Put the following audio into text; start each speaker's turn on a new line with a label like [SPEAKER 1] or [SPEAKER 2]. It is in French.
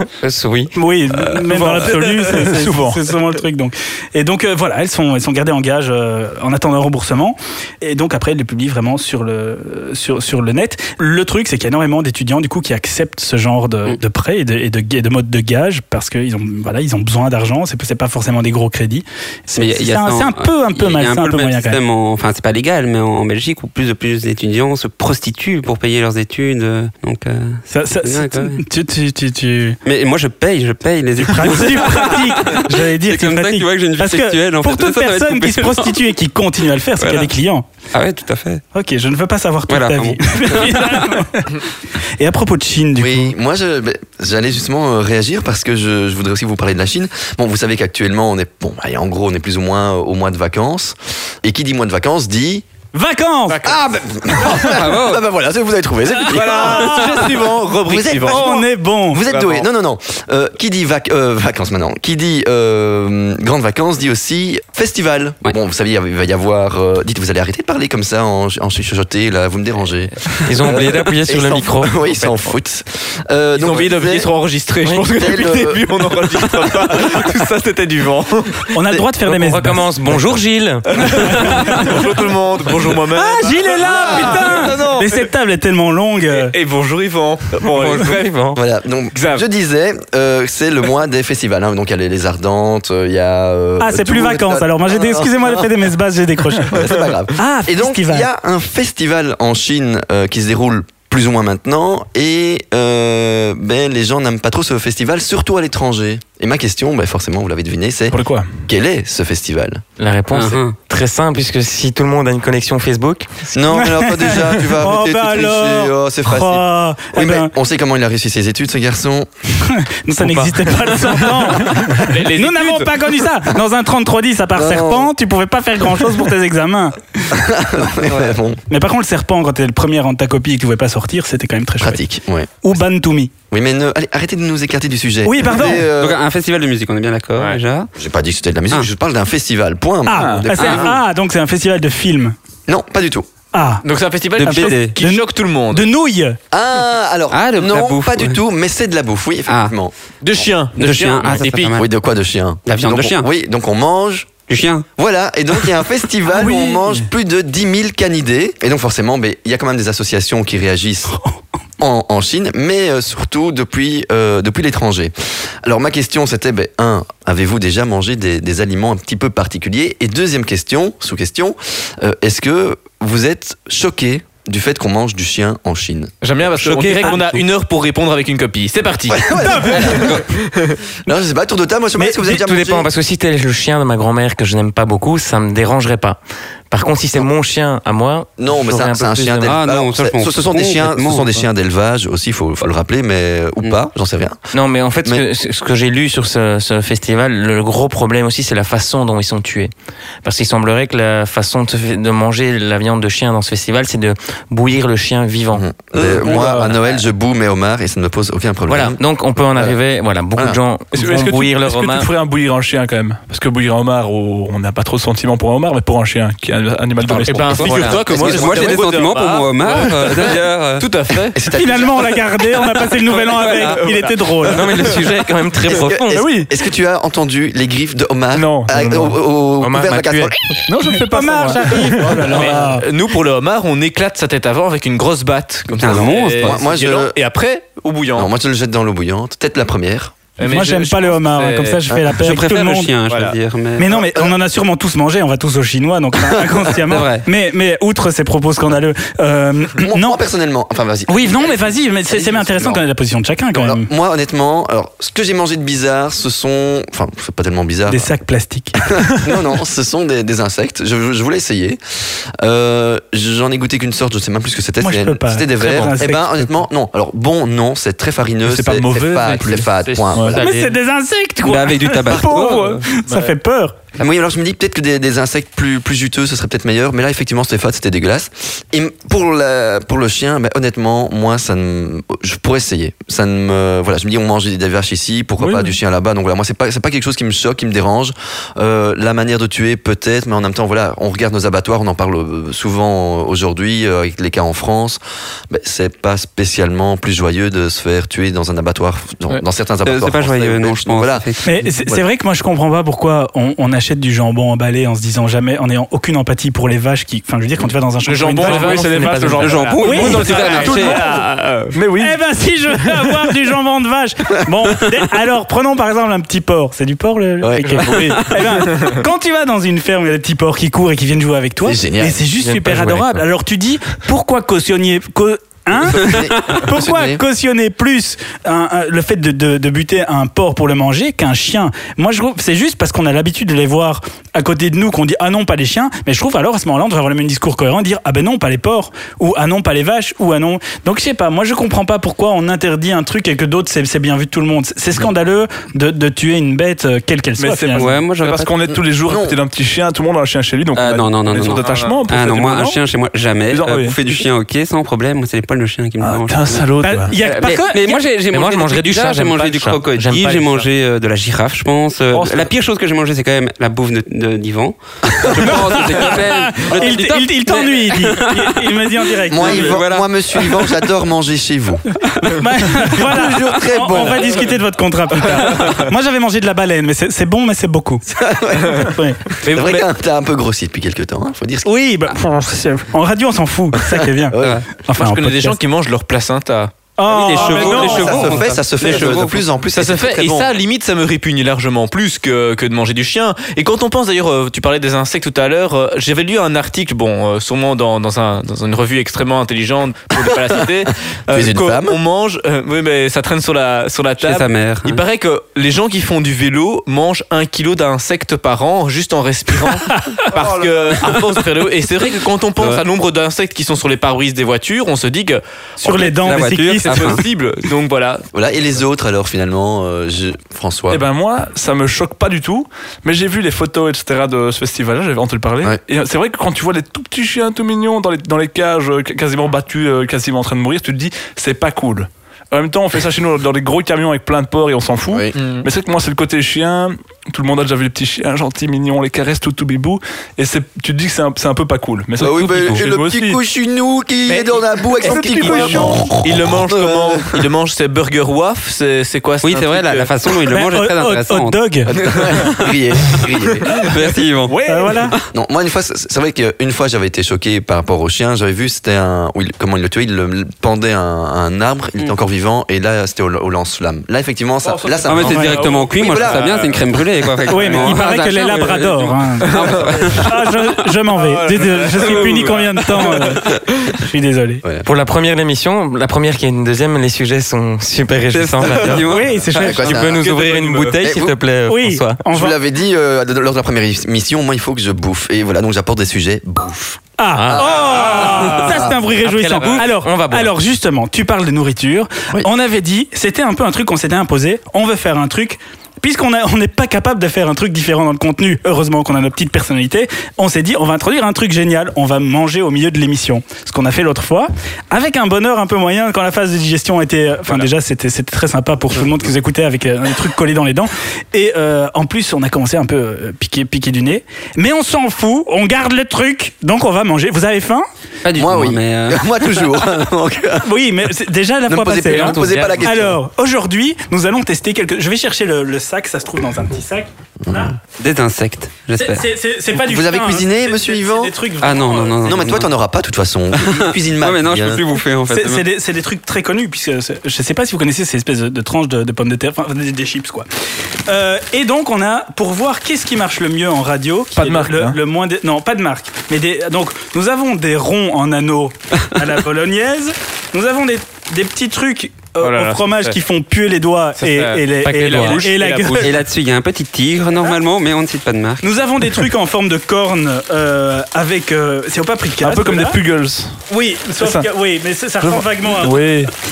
[SPEAKER 1] Euh,
[SPEAKER 2] Oui.
[SPEAKER 3] oui,
[SPEAKER 4] Euh,
[SPEAKER 3] même dans l'absolu, c'est- c'est
[SPEAKER 5] Souvent.
[SPEAKER 3] c'est souvent le truc. Donc, et donc euh, voilà, elles sont elles sont gardées en gage euh, en attendant le remboursement. Et donc après, elles les publient vraiment sur le euh, sur sur le net. Le truc, c'est qu'il y a énormément d'étudiants du coup qui acceptent ce genre
[SPEAKER 4] Mm.
[SPEAKER 3] de, de prêt et de, et de et de mode de gage parce que ils ont voilà ils ont besoin d'argent. C'est c'est pas forcément des gros crédits.
[SPEAKER 4] Mais
[SPEAKER 3] C'est
[SPEAKER 4] il y a- il y
[SPEAKER 3] c'est
[SPEAKER 4] a
[SPEAKER 3] un,
[SPEAKER 4] ça en-
[SPEAKER 3] c'est un peu un peu
[SPEAKER 4] il y a
[SPEAKER 3] mal, c'est un peu
[SPEAKER 4] le même
[SPEAKER 3] moyen quand même.
[SPEAKER 4] système en- enfin, c'est pas légal, mais en, en Belgique où plus de plus d'étudiants se prostituent pour payer leurs études. euh, Donc, euh,
[SPEAKER 3] Ça- ça-
[SPEAKER 4] C'est dingue,
[SPEAKER 3] c'est-
[SPEAKER 4] ouais.
[SPEAKER 3] tu tu tu tu
[SPEAKER 4] mais moi je paye, je paye les études.
[SPEAKER 3] tu pratiques. J'allais dire
[SPEAKER 4] C'est
[SPEAKER 3] tu
[SPEAKER 4] comme ça que
[SPEAKER 3] pratiques.
[SPEAKER 4] tu vois que j'ai une vie
[SPEAKER 3] Parce que
[SPEAKER 4] sexuelle. en
[SPEAKER 3] Pour
[SPEAKER 4] fait.
[SPEAKER 3] toute
[SPEAKER 4] Ça, ça va être
[SPEAKER 3] personne qui se
[SPEAKER 4] complètement-
[SPEAKER 3] prostitue et qui continue à le faire, c'est qu'il y a
[SPEAKER 4] Voilà.
[SPEAKER 3] des clients.
[SPEAKER 4] Ah ouais, tout à fait.
[SPEAKER 3] Ok, je ne veux pas savoir toute
[SPEAKER 4] Voilà,
[SPEAKER 3] ta
[SPEAKER 4] ah bon.
[SPEAKER 3] vie. et à propos de Chine, du
[SPEAKER 1] oui, moi je- ben, j'allais justement euh, réagir parce que je, je voudrais aussi vous parler de la Chine. Bon, vous savez qu'actuellement on est, bon, allez, en gros on est plus ou moins au mois de vacances. Et qui dit mois de vacances dit
[SPEAKER 3] coup, vacances
[SPEAKER 1] ah ben, Ah, ben, voilà, c'est- vous avez trouvé. c'est fini.
[SPEAKER 6] Sujet suivant, rubrique
[SPEAKER 1] Vous êtes
[SPEAKER 6] suivante.
[SPEAKER 3] On est bon
[SPEAKER 1] Vous êtes doué. Non, non, non. Euh, qui dit vac- euh, vacances maintenant Qui dit euh, grandes vacances dit aussi festival.
[SPEAKER 4] Ouais.
[SPEAKER 1] Bon, vous savez, il va y avoir. euh, dites, vous allez arrêter de parler comme ça en, en chuchoté, là, vous me dérangez.
[SPEAKER 2] Ils ont oublié d'appuyer
[SPEAKER 1] Et
[SPEAKER 2] sur
[SPEAKER 1] ils
[SPEAKER 2] le
[SPEAKER 1] s'en
[SPEAKER 2] micro.
[SPEAKER 1] foutent. Oui, ils s'en foutent. Euh,
[SPEAKER 6] Ils ont oublié de venir sur enregistrer. Je
[SPEAKER 2] Oui.
[SPEAKER 6] pense que depuis
[SPEAKER 1] Tel,
[SPEAKER 6] le
[SPEAKER 1] euh,
[SPEAKER 6] début, on n'enregistre pas. Tout ça, c'était du vent.
[SPEAKER 3] On a le droit de faire
[SPEAKER 2] Donc,
[SPEAKER 3] des messes
[SPEAKER 2] on recommence. Bonjour Gilles.
[SPEAKER 6] Bonjour tout le monde, bonjour moi-même.
[SPEAKER 3] basses. Ah, Gilles est là,
[SPEAKER 6] Ah,
[SPEAKER 3] putain
[SPEAKER 6] non, non.
[SPEAKER 3] Mais cette table est tellement longue. euh,
[SPEAKER 6] Et bonjour Yvan. Bon, allez,
[SPEAKER 2] Bonjour
[SPEAKER 6] bref.
[SPEAKER 2] Yvan.
[SPEAKER 1] Voilà, donc
[SPEAKER 6] Xav.
[SPEAKER 1] je disais, euh, c'est le mois des festivals. hein. donc il y a les, les Ardentes, euh, il y a. euh,
[SPEAKER 3] Ah, c'est
[SPEAKER 1] Tours,
[SPEAKER 3] plus
[SPEAKER 1] etc.
[SPEAKER 3] vacances. Alors, moi, j'ai des-
[SPEAKER 1] Ah, Non, non,
[SPEAKER 3] excusez-moi de faire des messes basses, j'ai décroché.
[SPEAKER 1] C'est pas grave.
[SPEAKER 3] Ah,
[SPEAKER 1] Et donc, il y
[SPEAKER 3] festival.
[SPEAKER 1] a un festival en Chine euh, qui se déroule plus ou moins maintenant, et euh, ben, les gens n'aiment pas trop ce festival, surtout à l'étranger. Et ma question, ben, forcément, vous l'avez deviné, c'est
[SPEAKER 5] Pour le quoi
[SPEAKER 1] quel est ce festival
[SPEAKER 2] La réponse
[SPEAKER 4] Ah, ah.
[SPEAKER 1] Uh-huh.
[SPEAKER 2] est très simple puisque si tout le monde a une connexion Facebook,
[SPEAKER 1] Non, mais alors pas déjà, tu vas
[SPEAKER 3] Oh,
[SPEAKER 1] arrêter
[SPEAKER 3] bah
[SPEAKER 1] de tricher,
[SPEAKER 3] alors.
[SPEAKER 1] oh, c'est facile.
[SPEAKER 3] Oh, eh
[SPEAKER 1] Oui, mais
[SPEAKER 3] ben,
[SPEAKER 1] on sait comment il a réussi ses études, ce garçon.
[SPEAKER 3] ça n'existait pas le serpent. Nous n'avons pas connu ça. Dans un 3310, à part
[SPEAKER 1] Non.
[SPEAKER 3] serpent, tu pouvais pas faire grand chose pour tes examens.
[SPEAKER 1] Ouais, bon,
[SPEAKER 3] Mais par contre, le serpent, quand t'es le premier en ta copie et que tu pouvais pas sortir, c'était quand même très chouette.
[SPEAKER 1] pratique. Ouais.
[SPEAKER 3] Ou Ban to Me.
[SPEAKER 1] Oui, mais ne- allez, arrêtez de nous écarter du sujet.
[SPEAKER 3] Oui, pardon.
[SPEAKER 1] Mais, euh,
[SPEAKER 4] Donc un festival de musique, on est bien d'accord
[SPEAKER 6] Ouais.
[SPEAKER 4] déjà.
[SPEAKER 1] J'ai pas dit que c'était de la musique,
[SPEAKER 4] Ah.
[SPEAKER 1] je parle d'un festival, point.
[SPEAKER 3] Ah,
[SPEAKER 1] De-
[SPEAKER 3] ah, c'est-
[SPEAKER 4] ah.
[SPEAKER 3] ah, donc c'est un festival de films.
[SPEAKER 1] Non, pas du tout.
[SPEAKER 3] Ah,
[SPEAKER 6] Donc c'est un festival
[SPEAKER 4] De
[SPEAKER 6] qui choque-
[SPEAKER 4] BD.
[SPEAKER 6] qui choque tout le monde.
[SPEAKER 3] de nouilles.
[SPEAKER 1] Ah, alors,
[SPEAKER 4] Ah, de la
[SPEAKER 1] non,
[SPEAKER 4] bouffe,
[SPEAKER 1] pas du
[SPEAKER 4] ouais.
[SPEAKER 1] tout, mais c'est de la bouffe,
[SPEAKER 3] Ah.
[SPEAKER 1] oui, effectivement.
[SPEAKER 6] De chiens.
[SPEAKER 4] De chiens, ah, ça, ça
[SPEAKER 6] Et
[SPEAKER 4] fait
[SPEAKER 6] puis,
[SPEAKER 4] mal.
[SPEAKER 1] Oui, de quoi de chien
[SPEAKER 4] La viande
[SPEAKER 1] Donc,
[SPEAKER 4] de chien.
[SPEAKER 1] on- Oui, donc on mange.
[SPEAKER 4] Du chien.
[SPEAKER 1] Voilà, et donc il y a un festival
[SPEAKER 3] Ah oui.
[SPEAKER 1] où on mange plus de 10 000 canidés. Et donc forcément, ben, il y a quand même des associations qui réagissent. En, en Chine, mais euh, surtout depuis, euh, depuis l'étranger. Alors ma question c'était, ben, un, avez-vous déjà mangé des, des aliments un petit peu particuliers Et deuxième question, sous-question, euh, est-ce que vous êtes choqué du fait qu'on mange du chien en Chine
[SPEAKER 6] j'aime bien parce qu'on
[SPEAKER 3] Choqué.
[SPEAKER 6] dirait qu'on a
[SPEAKER 3] Ah.
[SPEAKER 6] une heure pour répondre avec une copie. C'est parti.
[SPEAKER 1] Non, je sais pas, tour de table, moi je sais pas,
[SPEAKER 3] Mais
[SPEAKER 1] est-ce que vous avez déjà
[SPEAKER 2] tout
[SPEAKER 1] mangé
[SPEAKER 2] dépend parce que si t'es le chien de ma grand-mère que je n'aime pas beaucoup, ça me dérangerait pas. Par contre, si c'est mon chien à moi,
[SPEAKER 1] Non, mais
[SPEAKER 2] j'aurais
[SPEAKER 1] c'est un, c'est
[SPEAKER 2] peu
[SPEAKER 1] un
[SPEAKER 2] plus de-
[SPEAKER 1] chien d'élevage.
[SPEAKER 4] Ah, non,
[SPEAKER 1] Alors,
[SPEAKER 4] ça, je
[SPEAKER 1] c'est- ce,
[SPEAKER 4] pense
[SPEAKER 1] ce sont des chiens, ce
[SPEAKER 4] complètement,
[SPEAKER 1] sont des
[SPEAKER 4] ça.
[SPEAKER 1] chiens d'élevage aussi, faut, faut le rappeler, mais euh, ou
[SPEAKER 4] Mm.
[SPEAKER 1] pas, j'en sais rien.
[SPEAKER 2] Non, mais en fait, ce
[SPEAKER 1] Mais-
[SPEAKER 2] que- ce ce que, j'ai lu sur ce, ce festival, le gros problème aussi, c'est la façon dont ils sont tués. Parce qu'il semblerait que la façon de, se fa- de manger la viande de chien dans ce festival, c'est de bouillir le chien vivant.
[SPEAKER 1] Mm. Mais moi, à Noël, je boue mes homards et ça ne me pose aucun problème.
[SPEAKER 2] Voilà, donc on peut en arriver. Voilà, beaucoup
[SPEAKER 1] Voilà.
[SPEAKER 2] de gens
[SPEAKER 5] Est-ce que-
[SPEAKER 2] vont
[SPEAKER 5] est-ce que, tu,
[SPEAKER 2] bouillir
[SPEAKER 5] est-ce
[SPEAKER 2] leur
[SPEAKER 5] que tu
[SPEAKER 2] homard.
[SPEAKER 5] ferais un bouillir un chien quand même Parce que bouillir un homard, oh, on n'a pas trop de sentiment pour un homard, mais pour un chien, qui- un,
[SPEAKER 4] Ah,
[SPEAKER 5] animal
[SPEAKER 6] Eh
[SPEAKER 5] domestique.
[SPEAKER 6] ben, figure-toi que moi,
[SPEAKER 4] Parce que moi, j'ai des sentiments pour mon homard, euh, d'ailleurs. euh,
[SPEAKER 6] Tout à fait.
[SPEAKER 1] Est-ce que t'as-
[SPEAKER 3] Finalement, on l'a gardé, on a passé le nouvel an avec. Il était drôle.
[SPEAKER 2] Non, mais le sujet est quand même très
[SPEAKER 1] est-ce que- Eh
[SPEAKER 2] profond.
[SPEAKER 1] est-ce-
[SPEAKER 5] oui.
[SPEAKER 1] Est-ce que tu as entendu les griffes de Omar
[SPEAKER 5] Non,
[SPEAKER 1] à-
[SPEAKER 5] non, non.
[SPEAKER 1] au- au- au
[SPEAKER 2] Omar
[SPEAKER 1] couvert de
[SPEAKER 2] m'a
[SPEAKER 1] la
[SPEAKER 2] tué.
[SPEAKER 1] casserole
[SPEAKER 5] Non, je ne fais pas ça.
[SPEAKER 3] Omar,
[SPEAKER 5] moi.
[SPEAKER 3] j'arrive. Oh là là.
[SPEAKER 6] Mais, euh, nous, pour le homard, on éclate sa tête avant avec une grosse batte. Comme
[SPEAKER 4] Putain,
[SPEAKER 6] ça.
[SPEAKER 4] un monstre.
[SPEAKER 6] Et,
[SPEAKER 1] Moi- moi,
[SPEAKER 6] Ah c'est
[SPEAKER 1] je-
[SPEAKER 6] violent. Et après, au bouillant.
[SPEAKER 1] Non, moi je le jette dans l'eau bouillante, peut-être la première.
[SPEAKER 6] Mais
[SPEAKER 3] Moi,
[SPEAKER 6] je-
[SPEAKER 3] j'aime
[SPEAKER 6] je
[SPEAKER 3] pas le
[SPEAKER 6] pense
[SPEAKER 3] homard, hein,
[SPEAKER 6] que
[SPEAKER 3] comme ça, je fais la paix
[SPEAKER 4] Je
[SPEAKER 3] avec tout le
[SPEAKER 4] préfère le
[SPEAKER 3] monde.
[SPEAKER 4] chien, je
[SPEAKER 6] Voilà.
[SPEAKER 4] veux dire. Mais,
[SPEAKER 3] Mais non, mais on en a sûrement tous mangé, on va tous aux Chinois, donc inconsciemment.
[SPEAKER 4] C'est vrai.
[SPEAKER 3] Mais, mais outre ces propos scandaleux, euh,
[SPEAKER 1] Moi,
[SPEAKER 3] non.
[SPEAKER 1] moi, personnellement, enfin vas-y.
[SPEAKER 3] Oui, non, mais vas-y, mais c'est c'est même intéressant
[SPEAKER 1] Non.
[SPEAKER 3] qu'on ait la position de chacun quand
[SPEAKER 1] Alors,
[SPEAKER 3] même.
[SPEAKER 1] moi honnêtement, alors ce que j'ai mangé de bizarre, ce sont, enfin c'est pas tellement bizarre.
[SPEAKER 3] Des sacs plastiques.
[SPEAKER 1] non non, ce sont des, des insectes. Je, je voulais essayer. Euh, J'en ai goûté qu'une sorte, je sais même plus ce que c'était.
[SPEAKER 3] Moi, je
[SPEAKER 1] C'était-
[SPEAKER 3] peux pas.
[SPEAKER 1] C'était des
[SPEAKER 3] Très
[SPEAKER 1] vers.
[SPEAKER 3] bon.
[SPEAKER 1] Eh ben
[SPEAKER 3] Insectes,
[SPEAKER 1] honnêtement, non. Alors bon, non, c'est très farineux.
[SPEAKER 3] C'est pas mauvais
[SPEAKER 1] C'est
[SPEAKER 3] non
[SPEAKER 1] fade,
[SPEAKER 3] plus.
[SPEAKER 1] c'est fade.
[SPEAKER 2] C'est-
[SPEAKER 1] Point.
[SPEAKER 2] ouais.
[SPEAKER 1] voilà.
[SPEAKER 3] Mais
[SPEAKER 2] des-
[SPEAKER 3] c'est des insectes,
[SPEAKER 4] Bah,
[SPEAKER 3] quoi.
[SPEAKER 4] avec du tabac.
[SPEAKER 3] Pauvre.
[SPEAKER 4] Euh,
[SPEAKER 3] Ça fait peur.
[SPEAKER 1] Oui, alors je me dis peut-être que des, des insectes plus, plus juteux, ce serait peut-être meilleur. Mais là, effectivement, c'était fade, c'était dégueulasse. Et m- pour, la, pour le chien, ben, honnêtement, moi, ça ne, m- oh, je pourrais essayer. Ça ne me, voilà, je me dis, on mange des vaches ici, pourquoi
[SPEAKER 3] Oui.
[SPEAKER 1] pas du chien là-bas. Donc voilà, moi, c'est pas, c'est pas quelque chose qui me choque, qui me dérange. Euh, la manière de tuer, peut-être, mais en même temps, voilà, on regarde nos abattoirs, on en parle euh, souvent euh, aujourd'hui, euh, avec les cas en France. Ben, c'est pas spécialement plus joyeux de se faire tuer dans un abattoir, dans,
[SPEAKER 5] Ouais.
[SPEAKER 1] dans certains abattoirs.
[SPEAKER 4] C'est pas
[SPEAKER 1] français,
[SPEAKER 4] joyeux, non,
[SPEAKER 1] belges.
[SPEAKER 4] je
[SPEAKER 1] Donc
[SPEAKER 4] pense.
[SPEAKER 1] Voilà.
[SPEAKER 3] Mais c'est c'est vrai que moi je comprends pas pourquoi on, on achète du jambon emballé en se disant jamais, en n'ayant aucune empathie pour les vaches qui. Enfin, je veux dire, quand tu vas dans un champ,
[SPEAKER 6] Le jambon,
[SPEAKER 3] une
[SPEAKER 6] les
[SPEAKER 3] vache-
[SPEAKER 6] vaches,
[SPEAKER 5] c'est
[SPEAKER 6] ce
[SPEAKER 5] les
[SPEAKER 6] n'est
[SPEAKER 5] vaches,
[SPEAKER 6] pas
[SPEAKER 5] le
[SPEAKER 6] un
[SPEAKER 5] jambon.
[SPEAKER 4] Le jambon,
[SPEAKER 3] Oui,
[SPEAKER 4] il monte dans le
[SPEAKER 3] c'est
[SPEAKER 4] supermarché.
[SPEAKER 3] vrai.
[SPEAKER 5] Mais oui.
[SPEAKER 3] Eh ben si je veux avoir du jambon de vache. Bon, dé- alors prenons par exemple un petit porc. C'est du porc le.
[SPEAKER 1] Ouais.
[SPEAKER 3] Ok, oui. Eh ben, quand tu vas dans une ferme, il y a des petits porcs qui courent et qui viennent jouer avec toi.
[SPEAKER 1] C'est génial.
[SPEAKER 3] Et c'est juste
[SPEAKER 2] J'aime
[SPEAKER 3] super
[SPEAKER 2] pas jouer avec
[SPEAKER 3] adorable.
[SPEAKER 2] toi.
[SPEAKER 3] Alors tu dis pourquoi cautionner co- Hein Pourquoi
[SPEAKER 1] Cautionner.
[SPEAKER 3] cautionner plus un- un- le fait de, de- de buter un porc pour le manger qu'un chien Moi, je trouve c'est juste parce qu'on a l'habitude de les voir à côté de nous qu'on dit ah non pas les chiens, mais je trouve alors à ce moment-là on devrait avoir le même discours cohérent, et dire ah ben non pas les porcs ou ah non pas les vaches ou ah non. Donc je sais pas, moi je comprends pas pourquoi on interdit un truc et que d'autres c'est c'est bien vu de tout le monde. C'est scandaleux de, de tuer une bête euh, quelle qu'elle
[SPEAKER 5] Mais
[SPEAKER 3] soit.
[SPEAKER 5] c'est
[SPEAKER 3] finalement.
[SPEAKER 4] Ouais, moi, j'aurais
[SPEAKER 5] Parce
[SPEAKER 4] pas-
[SPEAKER 5] qu'on est tous les jours à
[SPEAKER 1] Non.
[SPEAKER 5] côté d'un petit chien, tout le monde a un chien chez lui, donc
[SPEAKER 4] Ah,
[SPEAKER 5] on a-
[SPEAKER 4] non, non,
[SPEAKER 5] on a
[SPEAKER 4] non,
[SPEAKER 5] des
[SPEAKER 4] non,
[SPEAKER 5] sources
[SPEAKER 4] non.
[SPEAKER 5] d'attachement. pour
[SPEAKER 4] Ah
[SPEAKER 5] faire
[SPEAKER 4] non,
[SPEAKER 5] des
[SPEAKER 4] moi, un
[SPEAKER 5] moments.
[SPEAKER 4] chien chez moi, jamais.
[SPEAKER 5] Ils ont-
[SPEAKER 4] Euh,
[SPEAKER 5] oui.
[SPEAKER 4] Bouffer du chien, ok, sans problème. Moi, c'est les poils de chien qui me
[SPEAKER 5] Ah,
[SPEAKER 4] dérangent.
[SPEAKER 5] T'es un salaud,
[SPEAKER 3] Bah,
[SPEAKER 5] toi.
[SPEAKER 3] y a- par
[SPEAKER 4] Euh, Mais,
[SPEAKER 3] contre,
[SPEAKER 4] mais moi j'ai j'ai
[SPEAKER 2] Mais moi, je mangerais du
[SPEAKER 4] pizzas,
[SPEAKER 2] chat,
[SPEAKER 4] j'ai
[SPEAKER 2] j'aime pas
[SPEAKER 4] mangé
[SPEAKER 2] le
[SPEAKER 4] du
[SPEAKER 2] chat. J'aime
[SPEAKER 4] crocodile,
[SPEAKER 2] pas
[SPEAKER 4] j'ai
[SPEAKER 2] le chat.
[SPEAKER 4] mangé euh, de la girafe, je pense. Euh,
[SPEAKER 5] Oh, c'est-
[SPEAKER 4] la pire chose que j'ai mangée, c'est quand même la bouffe de, de divan. je pense que c'est quand même le top
[SPEAKER 3] il,
[SPEAKER 4] du
[SPEAKER 3] il-
[SPEAKER 4] top.
[SPEAKER 3] il t'ennuie, il dit. Il, il me dit en direct.
[SPEAKER 1] Moi,
[SPEAKER 3] Non, mais-
[SPEAKER 1] Yvan-
[SPEAKER 4] voilà.
[SPEAKER 1] moi, monsieur Yvan, j'adore manger chez vous.
[SPEAKER 3] Bah, voilà.
[SPEAKER 1] Toujours très
[SPEAKER 3] on,
[SPEAKER 1] bon.
[SPEAKER 3] on va discuter de votre contrat plus tard. Moi, j'avais mangé de la baleine, mais c'est c'est bon, mais c'est beaucoup. Ouais.
[SPEAKER 1] C'est vrai que t'as- t'as un peu grossi depuis quelques temps, hein, faut dire. ce qui-
[SPEAKER 3] Oui, bah, en radio, on s'en fout. C'est ça qui est bien.
[SPEAKER 1] Ouais.
[SPEAKER 3] Enfin,
[SPEAKER 6] Moi, je
[SPEAKER 3] en
[SPEAKER 6] connais des
[SPEAKER 3] podcast.
[SPEAKER 6] gens qui mangent leur placenta.
[SPEAKER 3] Oh,
[SPEAKER 4] oui, les
[SPEAKER 3] ah,
[SPEAKER 4] chevaux,
[SPEAKER 3] mais non.
[SPEAKER 4] les chevaux.
[SPEAKER 1] ça se fait, ça se fait
[SPEAKER 4] Les
[SPEAKER 1] de- de
[SPEAKER 4] chevaux.
[SPEAKER 1] plus en plus.
[SPEAKER 6] Ça
[SPEAKER 1] et
[SPEAKER 6] se
[SPEAKER 1] c'est
[SPEAKER 6] fait,
[SPEAKER 1] très
[SPEAKER 6] et
[SPEAKER 1] bon.
[SPEAKER 6] ça, limite, ça me répugne largement plus que, que de manger du chien. Et quand on pense d'ailleurs, euh, tu parlais des insectes tout à l'heure, euh, j'avais lu un article, bon, euh, sûrement dans, dans, un, dans une revue extrêmement intelligente, pour ne pas la citer, euh,
[SPEAKER 1] es une
[SPEAKER 6] qu'on-
[SPEAKER 1] femme
[SPEAKER 6] on mange, euh, oui, mais ça traîne sur la, sur la
[SPEAKER 4] Chez
[SPEAKER 6] table.
[SPEAKER 4] sa mère.
[SPEAKER 6] Il paraît que les gens qui font du vélo mangent un kilo d'insectes par an juste en respirant parce que à force de faire le vélo. Et c'est vrai que quand on pense
[SPEAKER 4] Ouais.
[SPEAKER 6] à nombre d'insectes qui sont sur les pare-brises des voitures, on se dit que
[SPEAKER 3] Sur les dents
[SPEAKER 4] La
[SPEAKER 3] des
[SPEAKER 4] voiture,
[SPEAKER 3] cyclistes.
[SPEAKER 4] ça
[SPEAKER 6] c'est possible. Donc voilà.
[SPEAKER 1] Voilà, et les autres alors finalement, euh, je- François.
[SPEAKER 5] Eh ben moi, ça me choque pas du tout, mais j'ai vu les photos, etc. de ce festival-là, j'avais entendu parler.
[SPEAKER 1] Ouais.
[SPEAKER 5] Et euh, c'est vrai que quand tu vois les tout petits chiens tout mignons dans les, dans les cages, euh, quasiment battus, euh, quasiment en train de mourir, tu te dis, c'est pas cool. En même temps, on fait ça chez nous dans des gros camions avec plein de porcs et on s'en fout.
[SPEAKER 1] Oui.
[SPEAKER 5] Mais c'est que moi, c'est le côté chien. Tout le monde a déjà vu les petits chiens gentils, mignons, les caresses, tout, tout bibou. Et c'est- tu te dis que c'est un, c'est un peu pas cool. Mais ça,
[SPEAKER 1] Bah oui,
[SPEAKER 5] tout,
[SPEAKER 1] bah,
[SPEAKER 5] tout,
[SPEAKER 1] et
[SPEAKER 5] chez
[SPEAKER 1] le
[SPEAKER 5] nous
[SPEAKER 1] petit
[SPEAKER 5] aussi.
[SPEAKER 1] cochinou qui
[SPEAKER 6] Mais-
[SPEAKER 1] est dans la boue avec son
[SPEAKER 5] Est-ce
[SPEAKER 1] petit
[SPEAKER 5] qu'il mange
[SPEAKER 1] cochon.
[SPEAKER 6] Il le mange
[SPEAKER 1] Euh,
[SPEAKER 6] comment Il le mange ses burger waf, c'est c'est quoi
[SPEAKER 4] Oui,
[SPEAKER 6] un
[SPEAKER 4] c'est vrai,
[SPEAKER 6] truc,
[SPEAKER 4] la,
[SPEAKER 6] euh,
[SPEAKER 4] la façon dont il le
[SPEAKER 3] Mais
[SPEAKER 4] mange est très
[SPEAKER 3] hot- hot- Ben, Hot
[SPEAKER 4] intéressante.
[SPEAKER 3] dog.
[SPEAKER 1] Grillé, grillé.
[SPEAKER 4] Merci Yvan.
[SPEAKER 5] Ouais.
[SPEAKER 3] Euh, voilà.
[SPEAKER 1] Non, moi une fois, c'est c'est vrai qu'une fois j'avais été choqué par rapport au chien. J'avais vu c'était un, où il- comment il le tuait, il le pendait à un, à un arbre, il était encore vivant, et là c'était au, au lance-flamme. Là effectivement, ça,
[SPEAKER 5] Oh, ça,
[SPEAKER 1] là
[SPEAKER 5] c'est
[SPEAKER 1] ça.
[SPEAKER 4] Ah, mais c'est
[SPEAKER 3] Ouais.
[SPEAKER 4] directement cuit,
[SPEAKER 1] Oui,
[SPEAKER 4] moi je
[SPEAKER 1] voilà.
[SPEAKER 4] trouve ça bien, c'est une crème brûlée quoi.
[SPEAKER 3] Oui, mais il paraît que les labradors. hein. Ah, je je m'en vais. Désolé, Je suis puni combien de temps euh, Je suis désolé.
[SPEAKER 2] Pour la première émission, la première qui est une deuxième, les sujets sont super réjouissants. j'adore.
[SPEAKER 3] Oui, c'est chouette.
[SPEAKER 1] quoi,
[SPEAKER 2] Tu
[SPEAKER 1] ça-
[SPEAKER 2] peux nous ouvrir une bouteille,
[SPEAKER 1] Eh,
[SPEAKER 2] s'il
[SPEAKER 1] vous-
[SPEAKER 2] te plaît,
[SPEAKER 3] Oui,
[SPEAKER 2] François
[SPEAKER 3] on
[SPEAKER 1] Je vous
[SPEAKER 3] va-
[SPEAKER 1] l'avais dit euh, lors de la première émission, moi il faut que je bouffe. Et voilà, donc j'apporte des sujets bouffe.
[SPEAKER 3] Ah, ça c'est un bruit réjouissant.
[SPEAKER 2] Après la bouffe,
[SPEAKER 3] alors,
[SPEAKER 2] on va boire.
[SPEAKER 3] alors justement, tu parles de nourriture. On avait dit, c'était un peu un truc qu'on s'était imposé. On veut faire un truc. puisqu'on a- on n'est pas capable de faire un truc différent dans le contenu, heureusement qu'on a nos petites personnalités, on s'est dit on va introduire un truc génial, on va manger au milieu de l'émission. Ce qu'on a fait l'autre fois, avec un bonheur un peu moyen quand la phase de digestion était... euh, Enfin déjà c'était c'était très sympa pour tout le monde qui nous écoutait avec euh, un truc collé dans les dents. Et euh, en plus on a commencé un peu euh, piqué, piqué du nez. Mais on s'en fout, on garde le truc, donc on va manger. Vous avez faim
[SPEAKER 4] Pas du
[SPEAKER 1] Moi,
[SPEAKER 4] tout,
[SPEAKER 1] oui.
[SPEAKER 4] mais euh,
[SPEAKER 1] Moi, toujours. Donc, euh,
[SPEAKER 3] Oui, mais c'est déjà la
[SPEAKER 1] ne me
[SPEAKER 3] fois
[SPEAKER 1] posez,
[SPEAKER 3] passée.
[SPEAKER 1] ne me
[SPEAKER 3] hein.
[SPEAKER 1] posez pas la question.
[SPEAKER 3] Alors, aujourd'hui, nous allons tester quelques. Je vais chercher le, le sac, ça se trouve dans un petit sac. Voilà.
[SPEAKER 4] des insectes,
[SPEAKER 3] C'est-
[SPEAKER 4] j'espère.
[SPEAKER 3] c'est- C'est c'est pas du
[SPEAKER 1] Vous avez
[SPEAKER 3] pain, hein.
[SPEAKER 1] cuisiné,
[SPEAKER 3] c'est-
[SPEAKER 1] monsieur
[SPEAKER 3] c'est-
[SPEAKER 1] Yvan
[SPEAKER 3] c'est des trucs euh,
[SPEAKER 4] Ah non, non, non.
[SPEAKER 1] non, mais toi, t'en auras pas, de toute façon. Cuisine
[SPEAKER 4] Non,
[SPEAKER 1] mal.
[SPEAKER 4] mais non, je peux plus bouffer en fait.
[SPEAKER 3] C'est c'est des, c'est des trucs très connus, puisque c'est- je sais pas si vous connaissez ces espèces de, de tranches de, de pommes de terre, enfin des, des chips quoi. Euh, et donc on a, pour voir qu'est-ce qui marche le mieux en radio, qui
[SPEAKER 5] Pas de
[SPEAKER 3] est
[SPEAKER 5] marque,
[SPEAKER 3] le,
[SPEAKER 5] hein.
[SPEAKER 3] le moins dé- non pas de marque, mais des, donc nous avons des ronds en anneaux à la bolognaise, nous avons des, des petits trucs euh,
[SPEAKER 6] Oh là là,
[SPEAKER 3] au fromage
[SPEAKER 6] ça fait-
[SPEAKER 3] qui font puer les doigts
[SPEAKER 6] ça
[SPEAKER 3] et,
[SPEAKER 6] fait
[SPEAKER 3] et les-
[SPEAKER 6] pas que
[SPEAKER 3] et
[SPEAKER 6] les
[SPEAKER 3] la-
[SPEAKER 6] doigts.
[SPEAKER 3] et la
[SPEAKER 6] Et la
[SPEAKER 3] gueule.
[SPEAKER 6] bouche.
[SPEAKER 4] Et là-dessus, il y a un petit tigre normalement, mais on ne cite pas de marque.
[SPEAKER 3] Nous avons des trucs en forme de corne euh, avec. euh, c'est au paprika.
[SPEAKER 5] Un peu comme des
[SPEAKER 3] ceux-là.
[SPEAKER 5] Pugles.
[SPEAKER 3] Oui, sauf
[SPEAKER 5] ça.
[SPEAKER 3] que- oui, mais ça, ça ressemble vaguement à.
[SPEAKER 6] Ah.
[SPEAKER 5] Oui.